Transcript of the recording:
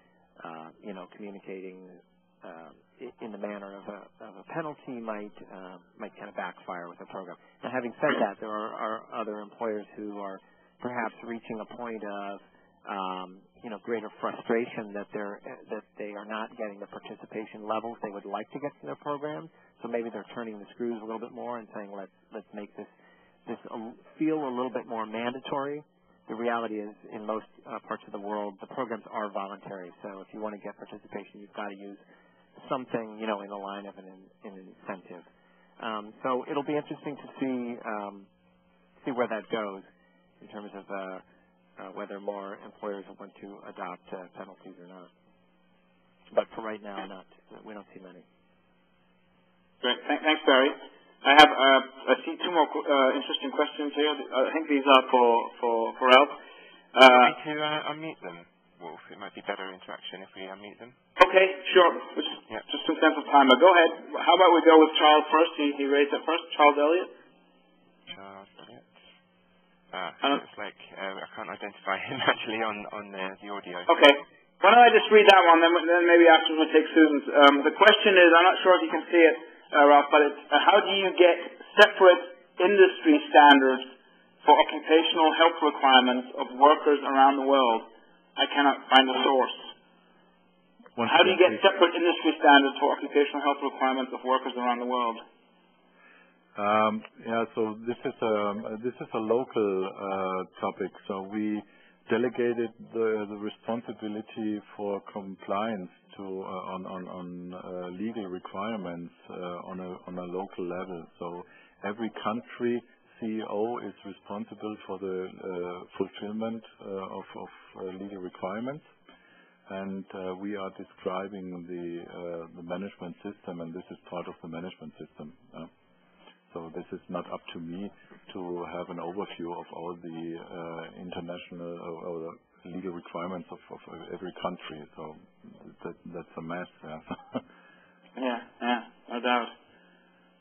you know, communicating uh, in the manner of a, a penalty might uh, might kind of backfire with the program. Now, having said that, there are, are other employers who are perhaps reaching a point of um, you know, greater frustration that they're that they are not getting the participation levels they would like to get to their program. So maybe they're turning the screws a little bit more and saying, let's let's make this this feel a little bit more mandatory. The reality is, in most uh, parts of the world, the programs are voluntary. So if you want to get participation, you've got to use something, you know, in the line of an, an incentive. Um, so it'll be interesting to see um, see where that goes in terms of uh, uh, whether more employers want to adopt uh, penalties or not. But for right now, not. We don't see many. Great. Thanks, Barry. I have uh, I see two more uh, interesting questions here. I think these are for for for Ralph. Uh, to uh, unmute them, Wolf. It might be better interaction if we unmute them. Okay, sure. Just, yeah. just some sense of time. But go ahead. How about we go with Charles first? He, he raised it first. Charles Elliott. Charles Elliott. Ah, looks like uh, I can't identify him actually on on the, the audio. Okay. Why don't I just read that one, then, then maybe after we'll take Susan's. Um, the question is, I'm not sure if you can see it, uh, Ralph, but it's, uh, how do you get separate industry standards for occupational health requirements of workers around the world? I cannot find a source. One how do you get separate industry standards for occupational health requirements of workers around the world? Um, yeah, so this is a this is a local uh, topic. So we delegated the the responsibility for compliance to uh, on on on uh, legal requirements uh, on a on a local level. So every country CEO is responsible for the uh, fulfillment uh, of of legal requirements and uh, we are describing the uh, the management system, and this is part of the management system. Uh. So This is not up to me to have an overview of all the uh, international or legal requirements of every country. So That's a mess. Yeah. Yeah. No doubt.